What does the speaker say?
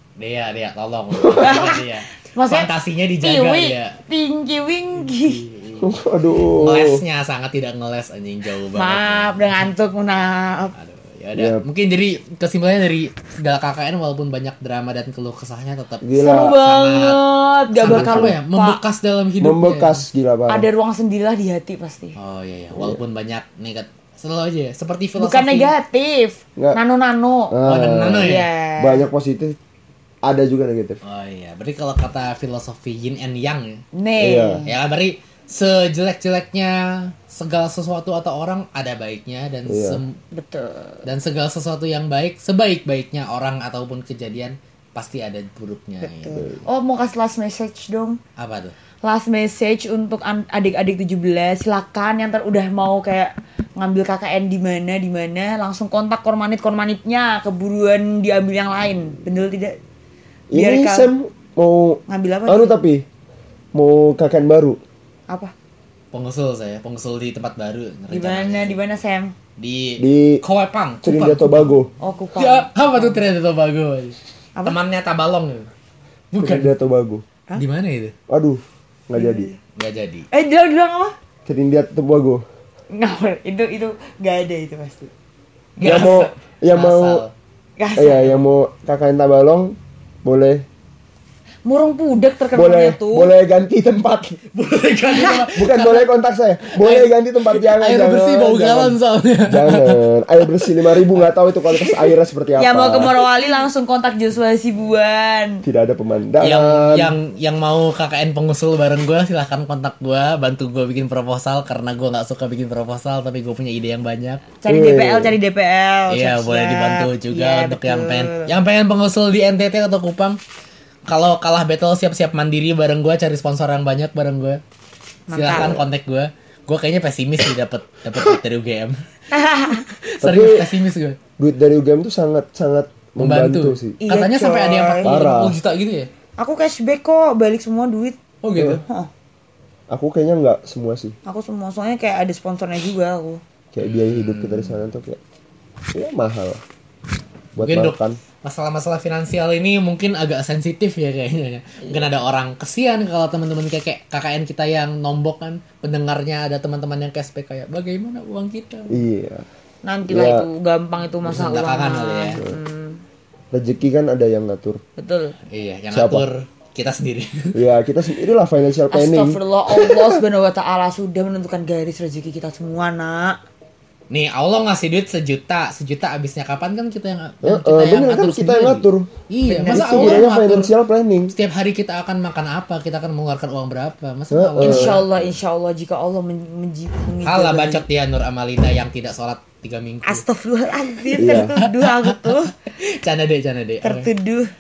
Dia dia tolong. Dia. Maksudnya, Fantasinya dijaga Kiwi, dia. tinggi winggi. Aduh. Ngelesnya sangat tidak ngeles anjing jauh banget. Maaf, udah ngantuk, maaf. Aduh, ya udah. Yap. Mungkin jadi kesimpulannya dari segala KKN walaupun banyak drama dan keluh kesahnya tetap Gila. Seru banget, gak sangat bakal apa ya, lupa. membekas dalam hidupnya. Membekas gila banget. Ada ruang sendilah di hati pasti. Oh iya, iya. walaupun banyak negatif. Selalu aja ya, seperti filosofi. Bukan negatif, Nggak. Nah, nano-nano. Oh, dan nano ya. Iya. Banyak positif, ada juga negatif. Oh iya, berarti kalau kata filosofi yin and yang ya. Iya. Nih. Ya kan berarti sejelek-jeleknya segala sesuatu atau orang ada baiknya dan Iya. sem- Betul. dan segala sesuatu yang baik sebaik-baiknya orang ataupun kejadian pasti ada buruknya. ya. Oh, mau kasih last message dong. Apa tuh? last message untuk an- adik-adik 17 silakan yang ter udah mau kayak ngambil KKN di mana di mana langsung kontak kormanit kormanitnya keburuan diambil yang lain bener tidak biar Ini kal- Sam mau ngambil apa anu nih? tapi mau kakek baru. apa Pengusul saya, pengusul di tempat baru. di mana rencananya. di mana Sam Di, di... Di Kupang. Trinidad Tobago. oh kupang Ya, apa tuh Trinidad Tobago? Apa? Temannya Tabalong gitu. Bukan. Trinidad Tobago. Di mana itu? Aduh, Iya, nggak jadi. Gak jadi. eh dia bilang apa Trinidad Tobago. nggak itu itu nggak ada itu pasti Yang mau yang mau Asal. Gak eh, ya, yang mau kakak Tabalong boleh Murung pudak terkenalnya boleh tuh. boleh ganti tempat. Boleh kan? Bukan boleh kontak saya. Boleh ganti tempat jangan. Air jangan, bersih bau jangan. galon soalnya. Jangan. Air bersih 5000 nggak tahu itu kualitas airnya seperti Ya, apa. Yang Ya, mau ke Morowali langsung kontak Joshua Sibuan. Tidak ada pemandangan. yang yang yang mau KKN pengusul bareng gue silahkan kontak gue bantu gue bikin proposal karena gue nggak suka bikin proposal tapi gue punya ide yang banyak Cari Wih. DPL, cari DPL. iya siap-siap. boleh dibantu juga Iya, untuk betul. yang pengen yang pengen pengusul di NTT atau Kupang kalau kalah battle siap-siap mandiri bareng gue cari sponsor yang banyak bareng gue silahkan kontak gue gue kayaknya pesimis sih dapet dapet duit dari UGM serius Tapi- pesimis gue duit dari UGM tuh sangat sangat membantu, membantu sih. Iya, katanya sampai ada yang coy. pakai Parah. 50 juta gitu ya Aku cashback kok, balik semua duit. oh Iya. gitu Hah, Aku kayaknya nggak semua sih. aku semua soalnya kayak ada sponsornya juga aku. Kayak biaya hidup kita di sana tuh kayak ya mahal. Buat mungkin dok makan. masalah-masalah finansial ini mungkin agak sensitif ya kayaknya ya. mungkin ada orang kesian kalau teman-teman kayak KKN kita yang nombok kan pendengarnya ada teman-teman yang cashback kayak bagaimana uang kita Iya. Nantilah Iya. itu gampang itu masalah Belakangan uang. kali ya. Hmm, Rezeki kan ada yang ngatur. betul. iya yang Siapa? atur kita sendiri Ya kita sendiri lah financial planning. Astagfirullah Allah subhanahu wa ta'ala sudah menentukan garis rezeki kita semua nak nih Allah ngasih duit sejuta sejuta abisnya kapan kan kita yang Ya, kita eh, bener kan kita yang ngatur. iya Itu masa Allah sebenarnya ngatur financial planning. setiap hari kita akan makan apa kita akan mengeluarkan uang berapa masa Heeh. Allah Insya Allah, insya Allah jika Allah men- menji- mengijabah- kalah bacot dia Nur Amalina yang tidak sholat tiga minggu Astagfirullahaladzim, Iya. tertuduh aku tuh, canda deh canda deh Oke. tertuduh.